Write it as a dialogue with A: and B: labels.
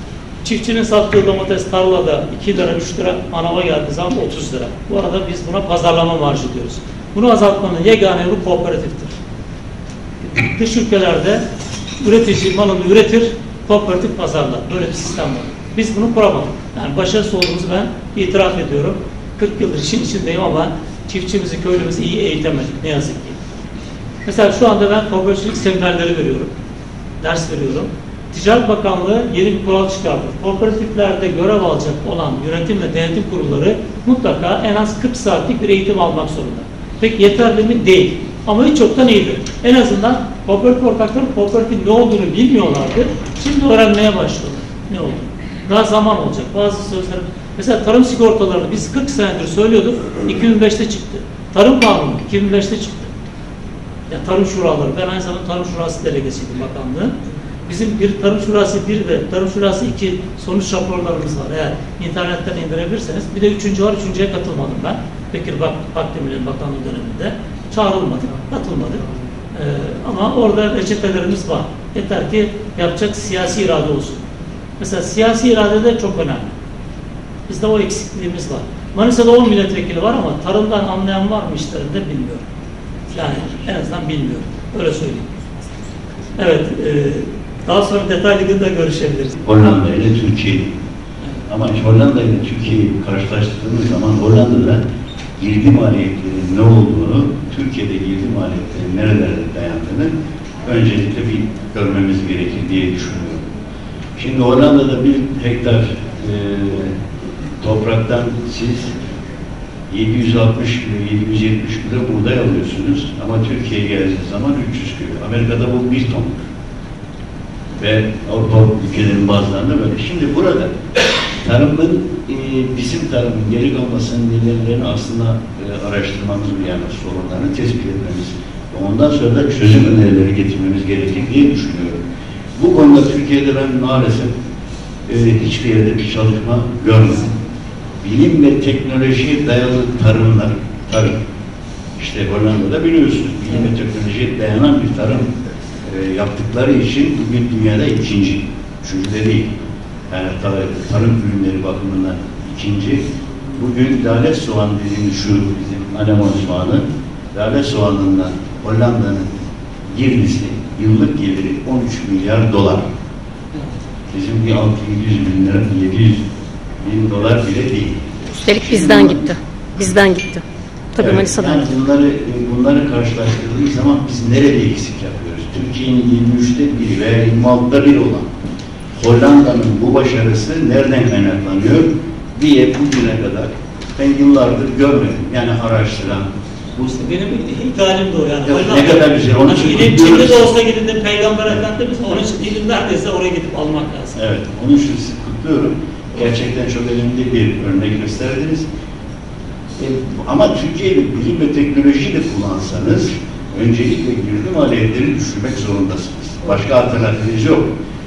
A: çiftçinin sattığı domates tarlada 2 lira, 3 lira, manava geldiği zaman 30 lira. Bu arada biz buna pazarlama marjı diyoruz. Bunu azaltmanın yegane yolu kooperatiftir. Dış ülkelerde üretici malını üretir, kooperatif pazarlar. Böyle bir sistem var. Biz bunu kuramadık. Yani başarısız olduğumuzu ben itiraf ediyorum. 40 yıldır işin içindeyim ama çiftçimizi, köylümüzü iyi eğitemedik ne yazık ki. Mesela şu anda ben kooperatiflik seminerleri veriyorum. Ders veriyorum. Ticaret Bakanlığı yeni bir kural çıkardı. Kooperatiflerde görev alacak olan yönetim ve denetim kurulları mutlaka en az 40 saatlik bir eğitim almak zorunda. Peki yeterli mi? Değil. Ama hiç yoktan iyidir. En azından kooperatif ortakları kooperatifin ne olduğunu bilmiyorlardı. Şimdi öğrenmeye başlıyorlar. Ne oldu? Daha zaman olacak. Bazı sözler. Mesela tarım sigortalarını biz 40 senedir söylüyorduk. 2005'te çıktı. Tarım kanunu 2005'te çıktı. Ya tarım şuraları. Ben aynı zamanda tarım şurası delegesiydim bakanlığın. Bizim bir tarım şurası 1 ve tarım şurası 2 sonuç raporlarımız var. Eğer internetten indirebilirseniz. Bir de üçüncü var. Üçüncüye katılmadım ben. Bekir Bak Bakdemir'in bakanlığı döneminde. Çağrılmadık, katılmadık. Ee, ama orada reçetelerimiz var. Yeter ki yapacak siyasi irade olsun. Mesela siyasi irade de çok önemli. Bizde o eksikliğimiz var. Manisa'da 10 milletvekili var ama tarımdan anlayan var mı işlerinde bilmiyorum. Yani en azından bilmiyorum. Öyle söyleyeyim. Evet, e, daha sonra detaylı da görüşebiliriz.
B: Hollanda ile Türkiye. Ama Hollanda ile Türkiye'yi karşılaştırdığımız zaman Hollanda'da girdi maliyetlerinin ne olduğunu, Türkiye'de girdi maliyetlerinin nerelerde dayandığını öncelikle bir görmemiz gerekir diye düşünüyorum. Şimdi Hollanda'da bir hektar e, topraktan siz 760 kilo, 770 kilo buğday alıyorsunuz ama Türkiye'ye geldiği zaman 300 kilo. Amerika'da bu bir ton ve Avrupa ülkelerin bazılarında böyle. Şimdi burada tarımın e, bizim tarımın geri kalmasının nedenlerini aslında e, araştırmamız yani sorunlarını tespit etmemiz ve ondan sonra da çözüm önerileri getirmemiz gerekir diye düşünüyorum. Bu konuda Türkiye'de ben maalesef e, hiçbir yerde bir çalışma görmedim. Bilim ve teknolojiye dayalı tarımlar, tarım. İşte Hollanda'da biliyorsunuz bilim ve teknolojiye dayanan bir tarım e, yaptıkları için bugün dünyada ikinci, üçüncü de değil. Yani tar- tarım ürünleri bakımından ikinci. Bugün lale soğan dediğimiz şu bizim anemon soğanı, lale soğanından Hollanda'nın girdisi, yıllık geliri 13 milyar dolar. Bizim bir 600 bin lira, 700 bin dolar bile değil.
C: Üstelik bizden gitti. Bizden gitti. Tabii
B: Evet,
C: Manisa'dan
B: yani bunları, bunları karşılaştırdığımız zaman biz nerede eksik yapıyoruz? Türkiye'nin 23'te biri veya 26'da biri olan Hollanda'nın bu başarısı nereden kaynaklanıyor diye bugüne kadar ben yıllardır görmedim. Yani araştıran, bu
A: benim idealim de o yani.
B: Yok,
A: Hollanda-
B: ne kadar güzel, onun için
A: İlim. Çin'de de olsa gidin de Peygamber Efendimiz onun için ilim neredeyse oraya gidip almak lazım.
B: Evet, onun için kutluyorum. Gerçekten çok önemli bir örnek gösterdiniz. E, ama Türkiye'de bilim ve teknolojiyi de kullansanız öncelikle girdi maliyetleri düşürmek zorundasınız. Başka alternatifiniz yok.